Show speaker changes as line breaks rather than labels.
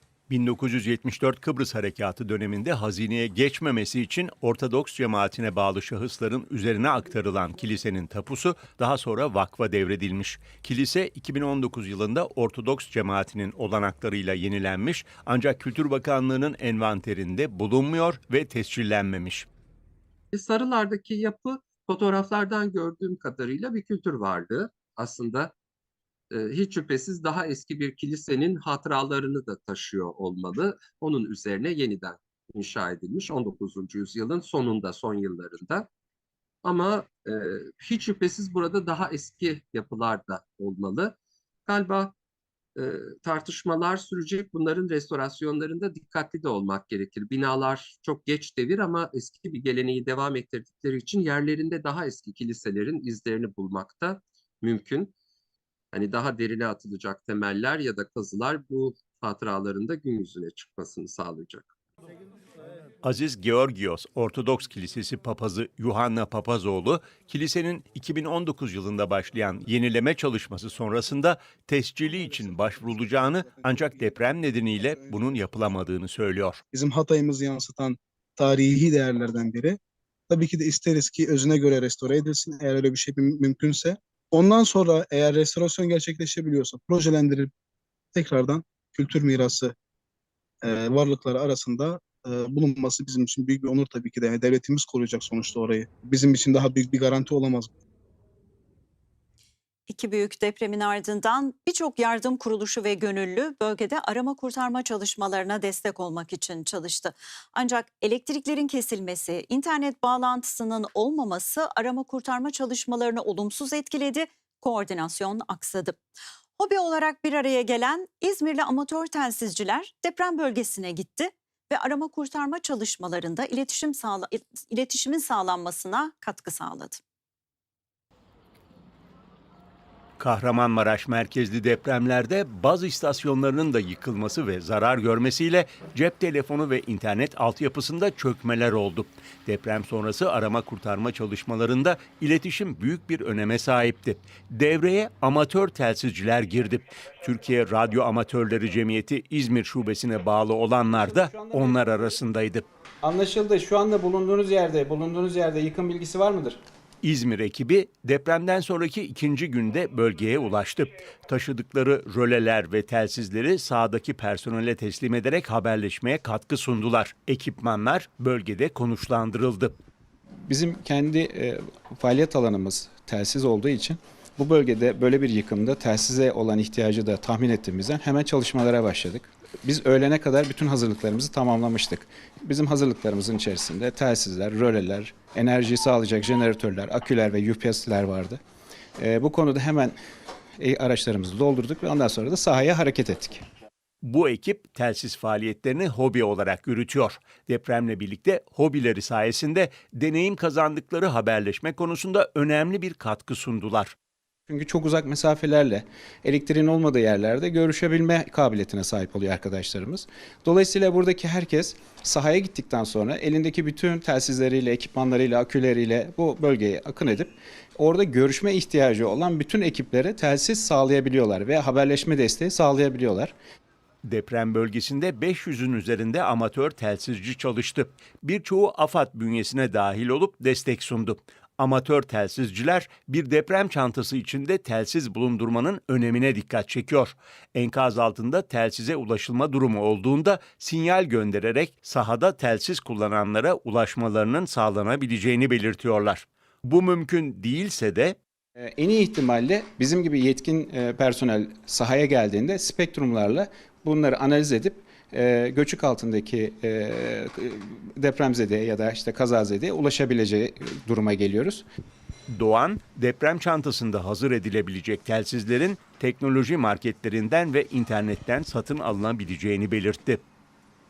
1974 Kıbrıs Harekatı döneminde hazineye geçmemesi için Ortodoks cemaatine bağlı şahısların üzerine aktarılan kilisenin tapusu daha sonra vakfa devredilmiş. Kilise 2019 yılında Ortodoks cemaatinin olanaklarıyla yenilenmiş ancak Kültür Bakanlığı'nın envanterinde bulunmuyor ve tescillenmemiş.
Sarılar'daki yapı fotoğraflardan gördüğüm kadarıyla bir kültür varlığı. Aslında hiç şüphesiz daha eski bir kilisenin hatıralarını da taşıyor olmalı. Onun üzerine yeniden inşa edilmiş 19. yüzyılın sonunda, son yıllarında. Ama e, hiç şüphesiz burada daha eski yapılar da olmalı. Galiba e, tartışmalar sürecek. Bunların restorasyonlarında dikkatli de olmak gerekir. Binalar çok geç devir ama eski bir geleneği devam ettirdikleri için yerlerinde daha eski kiliselerin izlerini bulmakta mümkün. Hani daha derine atılacak temeller ya da kazılar bu hatıralarında gün yüzüne çıkmasını sağlayacak.
Aziz Georgios Ortodoks Kilisesi papazı Yuhanna Papazoğlu, kilisenin 2019 yılında başlayan yenileme çalışması sonrasında tescili için başvurulacağını ancak deprem nedeniyle bunun yapılamadığını söylüyor.
Bizim Hatay'ımızı yansıtan tarihi değerlerden biri. Tabii ki de isteriz ki özüne göre restore edilsin eğer öyle bir şey müm- mümkünse. Ondan sonra eğer restorasyon gerçekleşebiliyorsa projelendirilip tekrardan kültür mirası e, varlıkları arasında e, bulunması bizim için büyük bir onur tabii ki de. Devletimiz koruyacak sonuçta orayı. Bizim için daha büyük bir garanti olamaz.
İki büyük depremin ardından birçok yardım kuruluşu ve gönüllü bölgede arama kurtarma çalışmalarına destek olmak için çalıştı. Ancak elektriklerin kesilmesi, internet bağlantısının olmaması arama kurtarma çalışmalarını olumsuz etkiledi, koordinasyon aksadı. Hobi olarak bir araya gelen İzmirli amatör telsizciler deprem bölgesine gitti ve arama kurtarma çalışmalarında iletişim sağla iletişimin sağlanmasına katkı sağladı.
Kahramanmaraş merkezli depremlerde baz istasyonlarının da yıkılması ve zarar görmesiyle cep telefonu ve internet altyapısında çökmeler oldu. Deprem sonrası arama kurtarma çalışmalarında iletişim büyük bir öneme sahipti. Devreye amatör telsizciler girdi. Türkiye Radyo Amatörleri Cemiyeti İzmir Şubesi'ne bağlı olanlar da onlar arasındaydı.
Anlaşıldı. Şu anda bulunduğunuz yerde, bulunduğunuz yerde yıkım bilgisi var mıdır?
İzmir ekibi depremden sonraki ikinci günde bölgeye ulaştı. Taşıdıkları röleler ve telsizleri sahadaki personele teslim ederek haberleşmeye katkı sundular. Ekipmanlar bölgede konuşlandırıldı.
Bizim kendi e, faaliyet alanımız telsiz olduğu için bu bölgede böyle bir yıkımda telsize olan ihtiyacı da tahmin ettiğimizden hemen çalışmalara başladık. Biz öğlene kadar bütün hazırlıklarımızı tamamlamıştık. Bizim hazırlıklarımızın içerisinde telsizler, röleler, enerjiyi sağlayacak jeneratörler, aküler ve UPS'ler vardı. E, bu konuda hemen e, araçlarımızı doldurduk ve ondan sonra da sahaya hareket ettik.
Bu ekip telsiz faaliyetlerini hobi olarak yürütüyor. Depremle birlikte hobileri sayesinde deneyim kazandıkları haberleşme konusunda önemli bir katkı sundular.
Çünkü çok uzak mesafelerle elektriğin olmadığı yerlerde görüşebilme kabiliyetine sahip oluyor arkadaşlarımız. Dolayısıyla buradaki herkes sahaya gittikten sonra elindeki bütün telsizleriyle, ekipmanlarıyla, aküleriyle bu bölgeye akın edip orada görüşme ihtiyacı olan bütün ekiplere telsiz sağlayabiliyorlar ve haberleşme desteği sağlayabiliyorlar.
Deprem bölgesinde 500'ün üzerinde amatör telsizci çalıştı. Birçoğu AFAD bünyesine dahil olup destek sundu. Amatör telsizciler bir deprem çantası içinde telsiz bulundurmanın önemine dikkat çekiyor. Enkaz altında telsize ulaşılma durumu olduğunda sinyal göndererek sahada telsiz kullananlara ulaşmalarının sağlanabileceğini belirtiyorlar. Bu mümkün değilse de
Ee, En iyi ihtimalle bizim gibi yetkin e, personel sahaya geldiğinde spektrumlarla bunları analiz edip e, göçük altındaki e, depremzedeye ya da işte kazazedeye ulaşabileceği duruma geliyoruz.
Doğan, deprem çantasında hazır edilebilecek telsizlerin teknoloji marketlerinden ve internetten satın alınabileceğini belirtti.